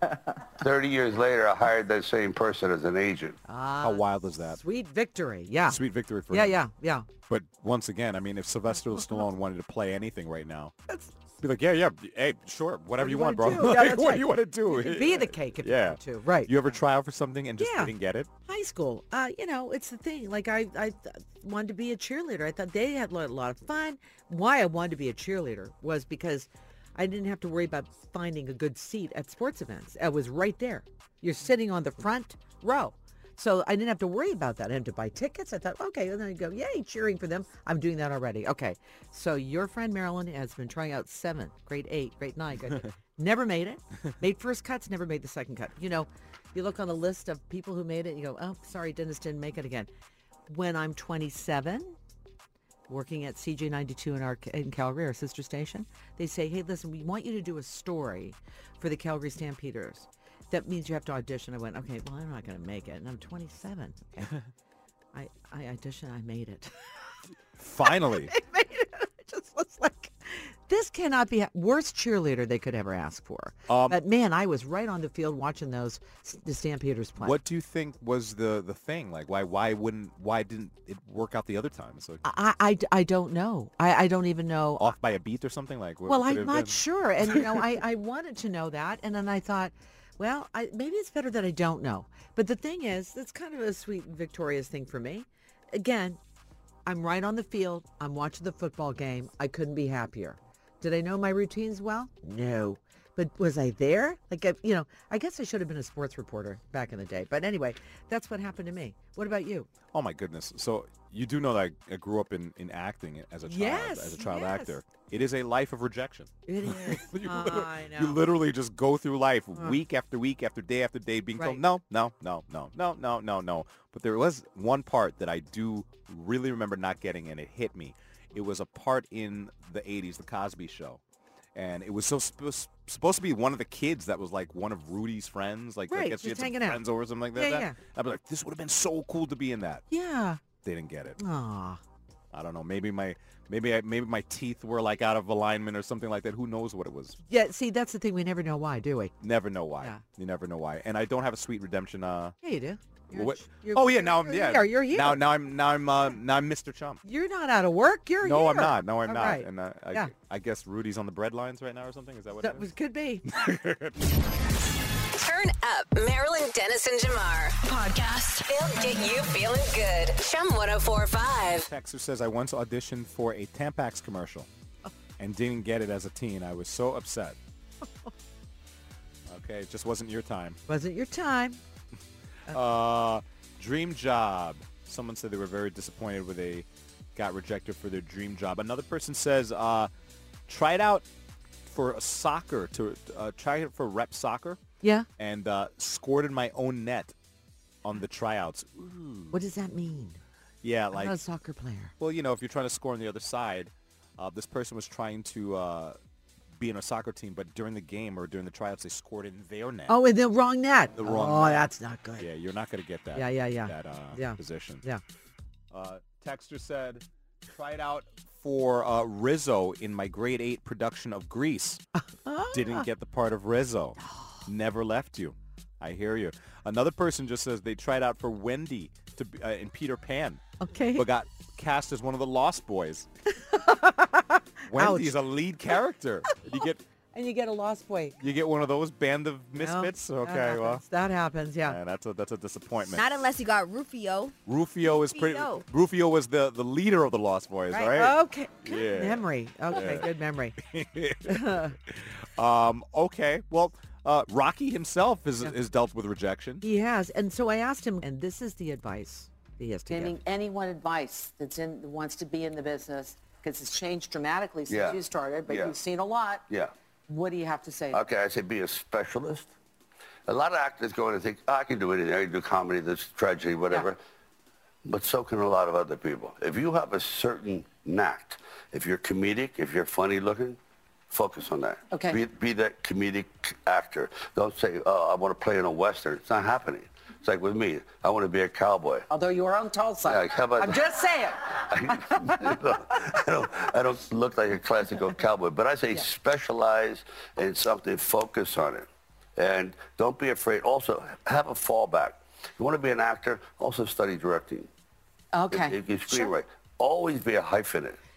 30 years later, I hired that same person as an agent. How wild is that? Uh, Sweet victory. Yeah. Sweet victory for Yeah, him. yeah, yeah. But once again, I mean, if Sylvester Stallone wanted to play anything right now, be like, yeah, yeah, hey, sure, whatever you, want, wanna bro. do? Yeah, Like, that's what right. do you want to do? You can be the cake if you yeah. want to, right. You ever try out for something and just Yeah. didn't get it? High school. Uh, you know, it's the thing. Like I, I th- wanted to be a cheerleader. I thought they had a lot, a lot of fun. Why I wanted to be a cheerleader was because I didn't have to worry about finding a good seat at sports events. I was right there. You're sitting on the front row. So I didn't have to worry about that. I didn't have to buy tickets. I thought, okay, and then I go, yay, cheering for them. I'm doing that already. Okay. So your friend Marilyn has been trying out seven, grade eight, grade nine, grade never made it. Made first cuts, never made the second cut. You know, you look on the list of people who made it, you go, oh, sorry, Dennis didn't make it again. When I'm 27, working at CJ92 in our in Calgary, our sister station, they say, "Hey, listen, we want you to do a story for the Calgary Stampeders. That means you have to audition." I went, "Okay, well, I'm not going to make it, and I'm 27." Okay. I I auditioned, I made it. Finally. I just was like, "This cannot be worst cheerleader they could ever ask for." Um, but man, I was right on the field watching those the Stampeders play. what do you think was the the thing? Like, why why wouldn't why didn't it work out the other time? It's like I, I, I don't know. I, I don't even know. off by a beat or something. Like, what Well, could it I'm have not been? sure. And, you know, I, I wanted to know that. And then I thought, well, I, maybe it's better that I don't know. But the thing is, that's kind of a sweet, victorious thing for me. Again, I'm right on the field. I'm watching the football game. I couldn't be happier. Did I know my routines well? No. But was I there? Like, I- you know, I guess I should have been a sports reporter back in the day. But anyway, that's what happened to me. What about you? Oh my goodness! So you do know that I- I grew up in in acting as a child, Yes, as a child yes. Uh-huh, actor. It is a life of rejection. It is. You, literally, I know. you literally just go through life week after week after day after day being Uh-huh. Right. told no, no, no, no, no, no, no, no. But there was one part that I do really remember not getting and it hit me. It was a part in the 80s, The Cosby Show. And it was so supposed supposed to be one of the kids that was like one of Rudy's friends. Like I Right, guess he just had some hanging out. friends over or something like that. Yeah, that. yeah. I'd be like, this would have been so cool to be in that. yeah. They didn't get it. Aw. I don't know. Maybe my maybe I, maybe my teeth were like out of alignment or something like that. Who knows what it was? Yeah, see, that's the thing. We never know why, do we? Never know why. Yeah. You never know why. And I don't have a sweet redemption. Uh, Yeah, you do. You're- what? you're- oh yeah, now I'm you're yeah. Here, you're here. Now now I'm now I'm uh, now I'm Mr. Chump. you're not out of work. You're No, here. I'm not. No, I'm All not. right. And uh, I, Yeah. I guess Rudy's on the bread lines right now or something. Is that what? that it was, is? could be. Turn up Marilyn Dennis and Jamar podcast. They'll get you feeling good. oh Chum 1045. Texter says I once auditioned for a Tampax commercial, and didn't get it as a teen. I was so upset. okay, it just wasn't your time. Wasn't your time. Uh, dream job. Someone said they were very disappointed when they got rejected for their dream job. Another person says, uh, try it out for a soccer to uh, try it for rep soccer Yeah. and uh, scored in my own net on the tryouts. What does that mean? Yeah, I'm not a like soccer player. well, you know, if you're trying to score on the other side, uh, this person was trying to uh, be in a soccer team, but during the game or during the tryouts, they scored in their net. Oh, and the wrong net. The wrong Oh, net. that's not good. Yeah, you're not going to get that. Yeah, yeah, yeah. That uh, Yeah. position. Yeah. Uh, Texter said, tried out for uh, Rizzo in my grade 8 production of Grease. Didn't get the part of Rizzo. Never left you. I hear you. Another person just says they tried out for Wendy to be, uh, in Peter Pan, Okay. but got cast as one of the Lost Boys. Wendy's a lead character. You get And you get a lost boy. you get one of those band of No, misfits. Oh, that okay, well, happens. That happens, yeah. yeah, that's a that's a disappointment. Not unless you got Rufio. Rufio is E pretty. Rufio. Rufio was the the leader of the Lost Boys, right? Right. Okay. Good Yeah. memory. Okay, good memory. Um, okay. Well, uh, Rocky himself is is dealt with rejection. He has. And so I asked him, and this is the advice he has to give. Giving anyone advice that's in that wants to be in the business because it's changed dramatically since Yeah. you started, but Yeah. you've seen a lot. Yeah. What do you have to say? Okay, I say be a specialist. A lot of actors go in and think, "Oh, I can do anything. I can do comedy, this tragedy, whatever. But so can a lot of other people. If you have a certain knack, if you're comedic, if you're funny looking, focus on that. Okay. Be, be that comedic actor. Don't say, oh, I want to play in a Western. It's not happening. It's like with me. I want to be a cowboy. Although you are on Tulsa. Yeah, how about I'm that? just saying. I, don't, I don't look like a classical cowboy, but I say specialize in something, focus on it. And don't be afraid. Also, have a fallback. You want to be an actor, also study directing. Okay. If you Sure. screenwrite, always be a hyphenate.